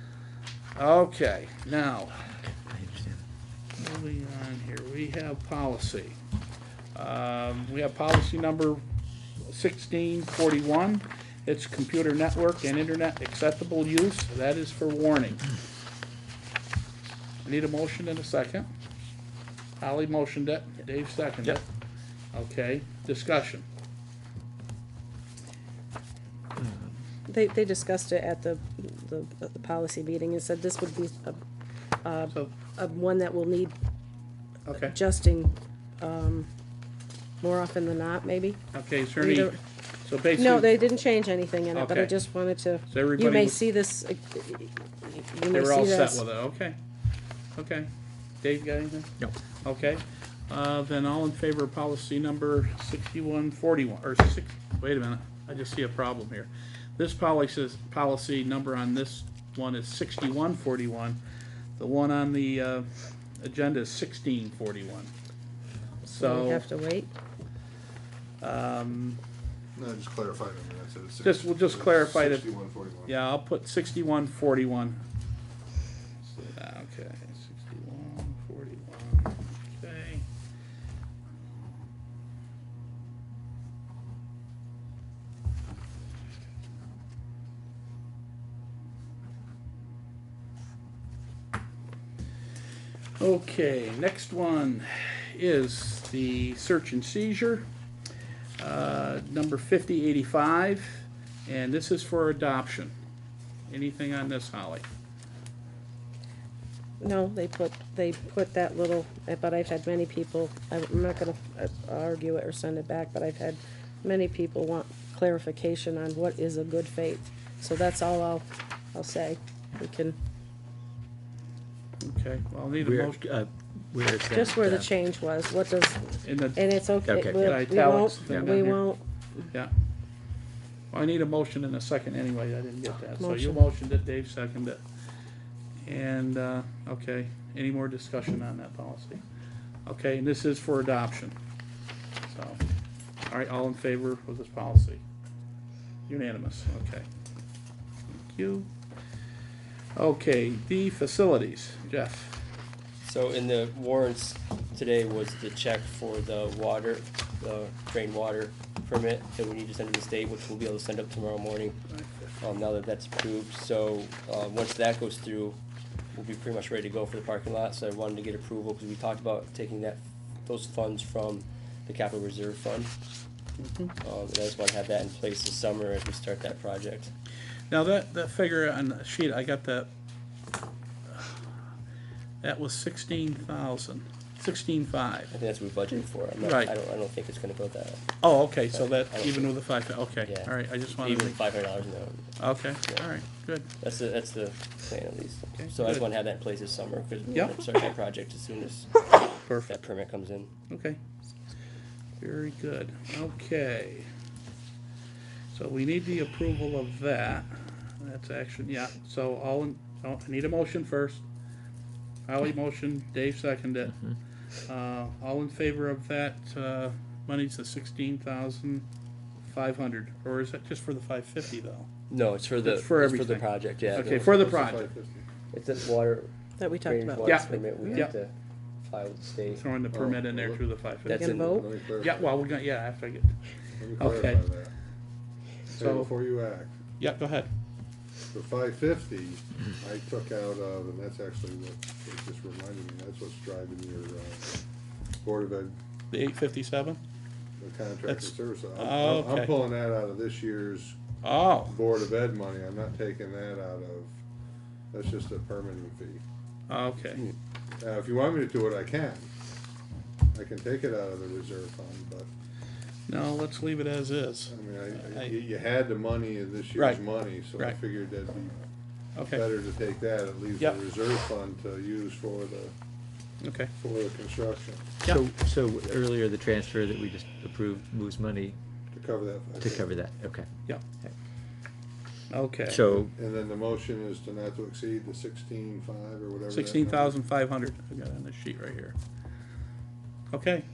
Okay, now, I understand. moving on here, we have policy. Um, we have policy number sixteen forty-one. It's computer network and internet acceptable use, that is for warning. I Need a motion and a second. Holly motioned it, Dave seconded it. Okay, discussion. They, they discussed it at the, the, at the policy meeting and said this would be a, Uh, So, a one that will need okay, adjusting, um, more often than not, maybe? okay, is there any, Either- so basically. No, they didn't change anything in it, but I Okay. just wanted to, So everybody you may was- see this, uh, you They may were all see set this. with it, okay. Okay. Dave, got anything? No. Okay. Uh, then all in favor of policy number sixty-one forty-one, or six, wait a minute, I just see a problem here. This policy, is- policy number on this one is sixty-one forty-one. The one on the, uh, agenda is sixteen forty-one. We So, have to wait. No, just clarify them, that's it. It's Just- we'll just six- clarify the- Sixty-one forty-one. yeah, I'll put sixty-one forty-one. Ah, Okay, sixty-one forty-one, okay. Okay, next one is the search and seizure, uh, number 5085, and this is for adoption. Anything on this, Holly? No, they put, they put that little, but I've had many people, I'm not gonna uh, argue it or send it back, but I've had many people want clarification on what is a good faith. So that's all I'll, I'll say. We can, Okay, well, I'll need a Where, motion uh, where is that? just where the uh, change was, what does, in the, and it's okay, Okay. we'll- Yeah, we italics, won't, yeah. we won't, yeah. Well, I need a motion in a second anyway, I didn't get that. So you Motion. motioned it, Dave seconded it. And, uh, okay, any more discussion on that policy? Okay, and this is for adoption. So, all right, all in favor of this policy? Unanimous, okay. Thank you. Okay, the facilities, Jeff. So in the warrants today was the check for the water, the drain water permit that we need to send to the state, which we'll be able to send up tomorrow morning, um, now that that's approved. So, uh, once that goes through, we'll be pretty much ready to go for the parking lot, so I wanted to get approval, because we talked about taking that, those funds from the capital reserve fund. Um, and I just wanna have that in place this summer as we start that project. Now that, that figure on the sheet, I got that, that was sixteen thousand, sixteen five. I think that's what we budgeted for, I'm not, Right. I don't, I don't think it's gonna go that, Oh, okay, so Right, that, I don't even with the five, okay, yeah. all right, I just wanted to, Even make- five hundred dollars in there. okay, all right, good. That's the, that's the plan at least. Okay, So I good. just wanna have that in place this summer, cause we Yeah. wanna start that project as soon as that Perfect. permit comes in. Okay. Very good, okay. So we need the approval of that, that's action, yeah, so all, in- oh, I need a motion first. Holly motion, Dave seconded it. Uh, all in favor of that, uh, money's the sixteen thousand five hundred, or is that just for the five fifty though? No, it's for the, It's it's for for the everything. project, yeah. Okay, for the project, It's a water, that we talked drainage about. water Yeah. permit, we Yeah. have to file with the state. throwing the permit in there through the five fifty. That's Get a in- vote? Yeah, well, we're gonna, yeah, after I get, okay. Say So- before you act, yeah, go ahead. the five fifty, I took out of, and that's actually what, it just reminded me, that's what's driving your, uh, Board of Ed The eight fifty-seven? the contractor That's- service. I'm- Oh, I'm- okay. I'm pulling that out of this year's Oh, Board of Ed money, I'm not taking that out of, that's just a permitting fee. okay. Now, if you want me to do it, I can. I can take it out of the reserve fund, but, No, let's leave it as is. I mean, I- I- I, you, you had the money in this year's Right. money, so I Right. figured that'd be Okay, better to take that, it leaves the Yep. reserve fund to use for the, okay. for the construction, So, so earlier, the transfer that we just approved moves money to cover that. to cover that, okay. Yeah. Okay. So, And then the motion is to not to exceed the sixteen-five or whatever. that Sixteen number- thousand five hundred, I got it on this sheet right here. Okay,